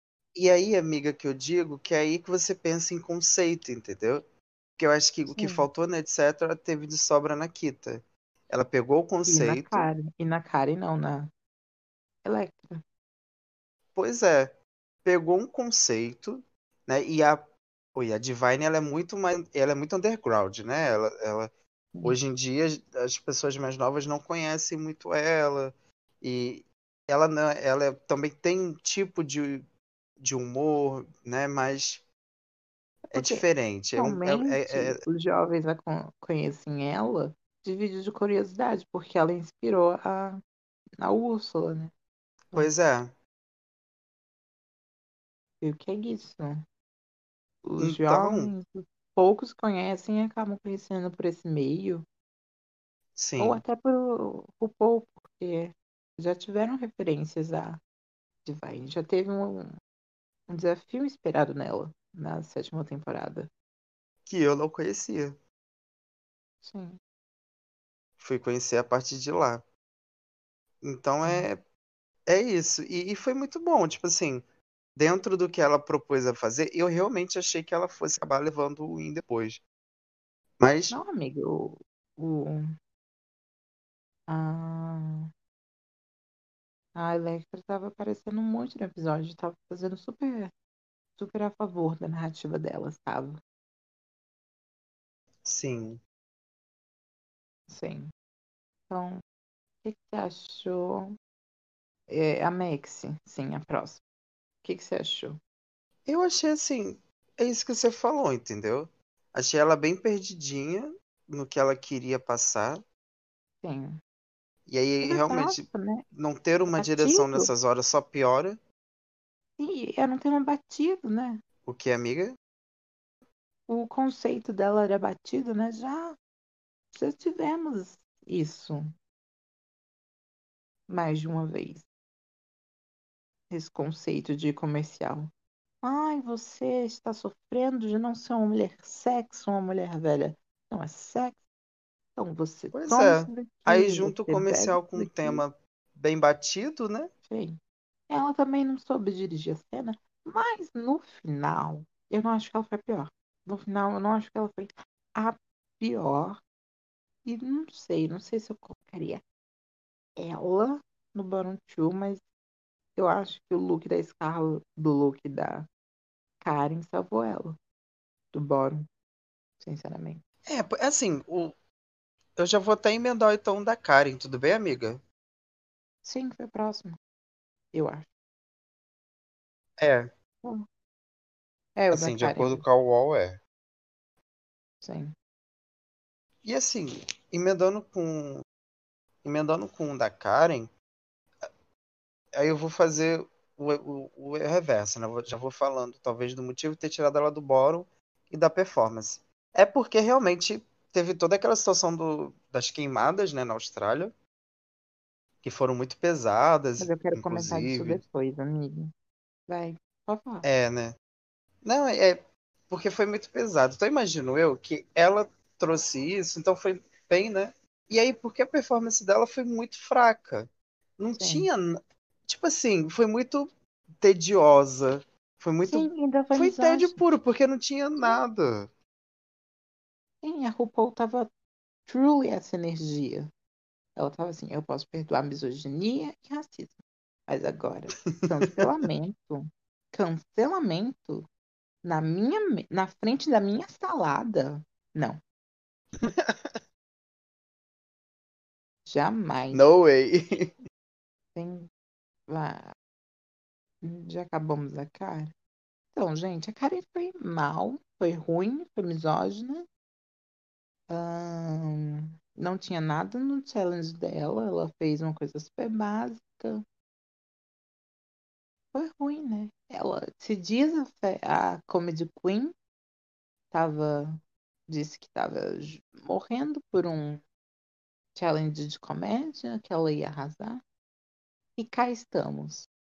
E aí, amiga, que eu digo que é aí que você pensa em conceito, entendeu? Porque eu acho que o que Sim. faltou na etc. ela teve de sobra na Kita. Ela pegou o E na conceito. Karen. E na Karen não, na Electra. Pois é, pegou um conceito, né? E a, oi, a Divine ela é muito mais, ela é muito underground, né? Ela, ela Sim. hoje em dia as pessoas mais novas não conhecem muito ela e ela não, ela é- também tem um tipo de, de humor, né? Mas é Porque diferente. É um, é- é- é- os jovens a con- conhecem ela de vídeo de curiosidade, porque ela inspirou a, a Úrsula, né? pois é. E o que é isso? Os Então, jovens, poucos conhecem e acabam conhecendo por esse meio, ou sim. até por, pouco, porque já tiveram referências a Divine, já teve um, um desafio inspirado nela na sétima temporada. Que eu não conhecia. Sim. Fui conhecer a partir de lá. Então é, é isso. E, e foi muito bom. Tipo assim, dentro do que ela propôs a fazer, eu realmente achei que ela fosse acabar levando o win depois. Mas, Não, amigo, o, o a, a Electra tava aparecendo muito no episódio, tava fazendo super, super a favor da narrativa dela, estava. sim. Sim. Então, o que, que você achou? É, a Maxi, sim, a próxima. O que, que você achou? Eu achei assim, é isso que você falou, entendeu? Achei ela bem perdidinha no que ela queria passar. Sim. E aí, Mas realmente, né? não ter uma Batido. direção nessas horas só piora. E era um tema batido, né? O que, amiga? O conceito dela era batido, né? Já, já tivemos isso mais de uma vez. Esse conceito de comercial. Ai, você está sofrendo de não ser uma mulher sexy, uma mulher velha. Não é sexy. Então você Pois é. daqui, Aí junto o comercial com um tema bem batido, né? Sim. Ela também não soube dirigir a cena, mas no final, eu não acho que ela foi a pior. No final, eu não acho que ela foi a pior. E não sei, não sei se eu colocaria ela no Bottom Two, mas eu acho que o look da Scarlett, do look da Karen salvou ela. Do Bottom, sinceramente. É, assim, o... eu já vou até emendar o tom da Karen, tudo bem, amiga? Sim, foi próximo. Eu acho. É, É, o assim, de Karen. acordo com a UOL, é. Sim. E assim, emendando com. Emendando com o da Karen, aí eu vou fazer o, o, o reverso, né? Já vou falando, talvez, do motivo de ter tirado ela do bórum e da performance. É porque realmente teve toda aquela situação do, das queimadas, né, na Austrália, que foram muito pesadas, Mas eu quero comentar disso inclusive. depois, amigo. Vai, pode falar. É, né? Não, é porque foi muito pesado. Então imagino eu que ela trouxe isso, então foi bem, né? E aí, porque a performance dela foi muito fraca. Não Sim. tinha. Tipo assim, foi muito tediosa. Foi muito. Sim, ainda foi Foi tédio puro, porque não tinha nada. Sim, a RuPaul tava truly essa energia. Ela tava assim, eu posso perdoar misoginia e racismo. Mas agora, cancelamento, cancelamento na minha, na frente da minha salada, Não. Jamais. No way. Tem. Ah, já acabamos a cara? Então, gente, a Karen foi mal, foi ruim, foi misógina. Não tinha nada no challenge dela, ela fez uma coisa super básica. Foi ruim, né? Ela se diz a, a Comedy Queen, tava, disse que tava morrendo por um challenge de comédia, que ela ia arrasar. E cá estamos. O